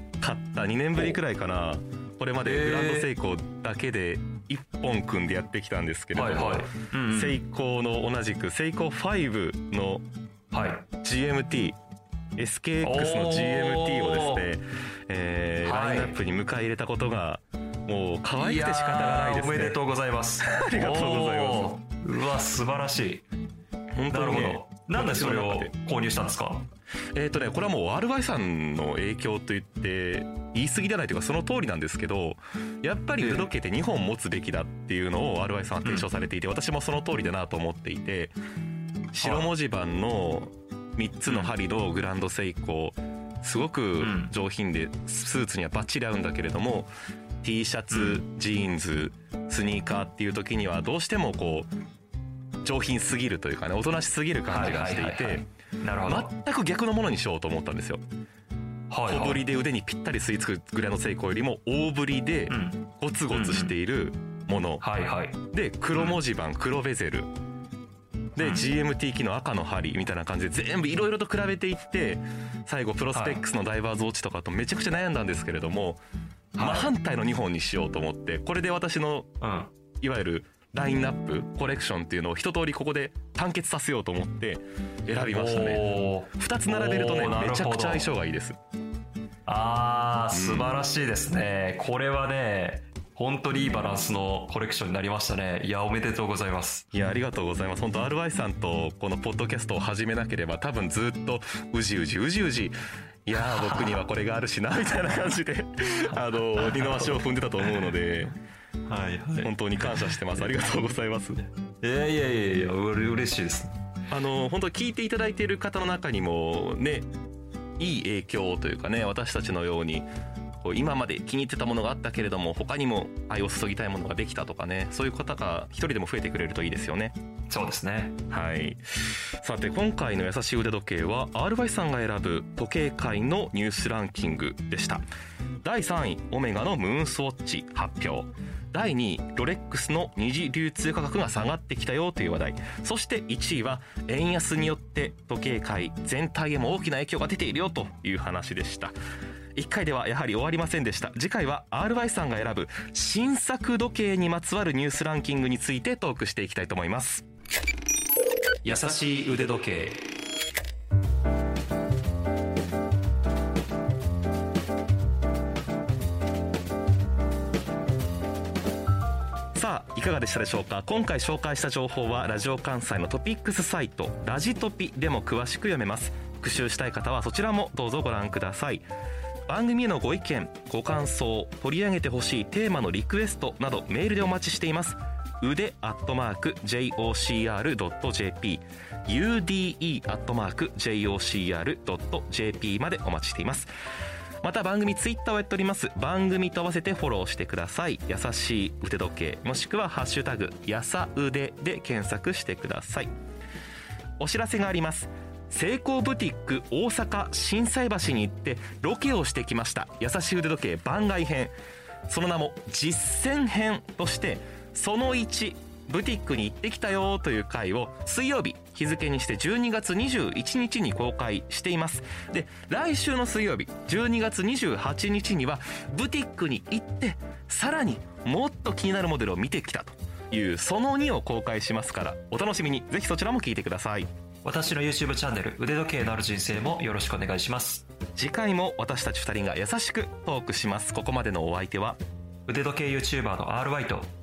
買った2年ぶりくらいかな。これまでグランドセイコーだけで1本組んでやってきたんですけれども、うんうんセイコーの同じくセイコー5のはい。GMT SKX の GMT をですね、えーはいラインナップに迎え入れたことがもう可愛くて仕方がないですねおめでとうございます。ありがとうございますうわ、素晴らしい。本当にねなんでそれを購入したんですか？えっ、とねこれはもう RY さんの影響と言って言い過ぎじゃないというかその通りなんですけどやっぱり腕時計って2本持つべきだっていうのを RY さんは提唱されていて、私もその通りだなと思っていて白文字盤の3つの針のグランドセイコーすごく上品でスーツにはバッチリ合うんだけれども T シャツジーンズスニーカーっていう時にはどうしてもこう上品すぎるというかねおとなしすぎる感じがしていて。全く逆のものにしようと思ったんですよ。はい小ぶりで腕にぴったり吸い付くグランドセイコーよりも大ぶりでうん。ゴツゴツしているもの。はいはい。で黒文字盤黒ベゼル。でうん。GMT 機の赤の針みたいな感じで全部いろいろと比べていって最後プロスペックスのダイバーズウォッチとかとめちゃくちゃ悩んだんですけれども真反対の2本にしようと思ってこれで私のうん。いわゆるラインナップコレクションっていうのを一通りここで完結させようと思って選びましたねおー2つ並べるとねめちゃくちゃ相性がいいですあー、素晴らしいですね。これはね、本当にいいバランスのコレクションになりましたね。いや、おめでとうございます。いやありがとうございます本当 RY さんとこのポッドキャストを始めなければ多分ずっとうじうじうじうじいやー僕にはこれがあるしなみたいな感じであの二の足を踏んでたと思うのではいは本当に感謝してます。ありがとうございます。いやいやいやいや、うれ嬉しいです。あの本当聞いていただいている方の中にもねいい影響というかね私たちのようにこう今まで気に入ってたものがあったけれども他にも愛を注ぎたいものができたとかねそういう方が一人でも増えてくれるといいですよね。そうですね。はい。さて今回の優しい腕時計は RY さんが選ぶ時計界のニュースランキングでした。第3位オメガのムーンスウォッチ発表第2位ロレックスの二次流通価格が下がってきたよという話題。そして1位は円安によって時計界全体へも大きな影響が出ているよという話でした。1回ではやはり終わりませんでした。次回は RY さんが選ぶ新作時計にまつわるニュースランキングについてトークしていきたいと思います。優しい腕時計。かがでしたでしょうか？今回紹介した情報はラジオ関西のトピックスサイトラジトピでも詳しく読めます。復習したい方はそちらもどうぞご覧ください。番組へのご意見ご感想取り上げてほしいテーマのリクエストなどメールでお待ちしています。腕アットマーク JOCR.jp ude アットマーク JOCR.jp までお待ちしています。また番組ツイッターをやっております。番組と合わせてフォローしてください。優しい腕時計もしくは「ハッシュタグやさ腕」で検索してください。お知らせがあります。セイコーブティック大阪心斎橋に行ってロケをしてきました。優しい腕時計番外編。その名も実践編としてその1ブティックに行ってきたよという回を水曜日日付にして12月21日に公開しています。で来週の水曜日12月28日にはブティックに行ってさらにもっと気になるモデルを見てきたというその2を公開しますからお楽しみに。ぜひそちらも聞いてください。私の YouTube チャンネル腕時計のある人生もよろしくお願いします。次回も私たち2人が優しくトークします。ここまでのお相手は腕時計 YouTuber の RY と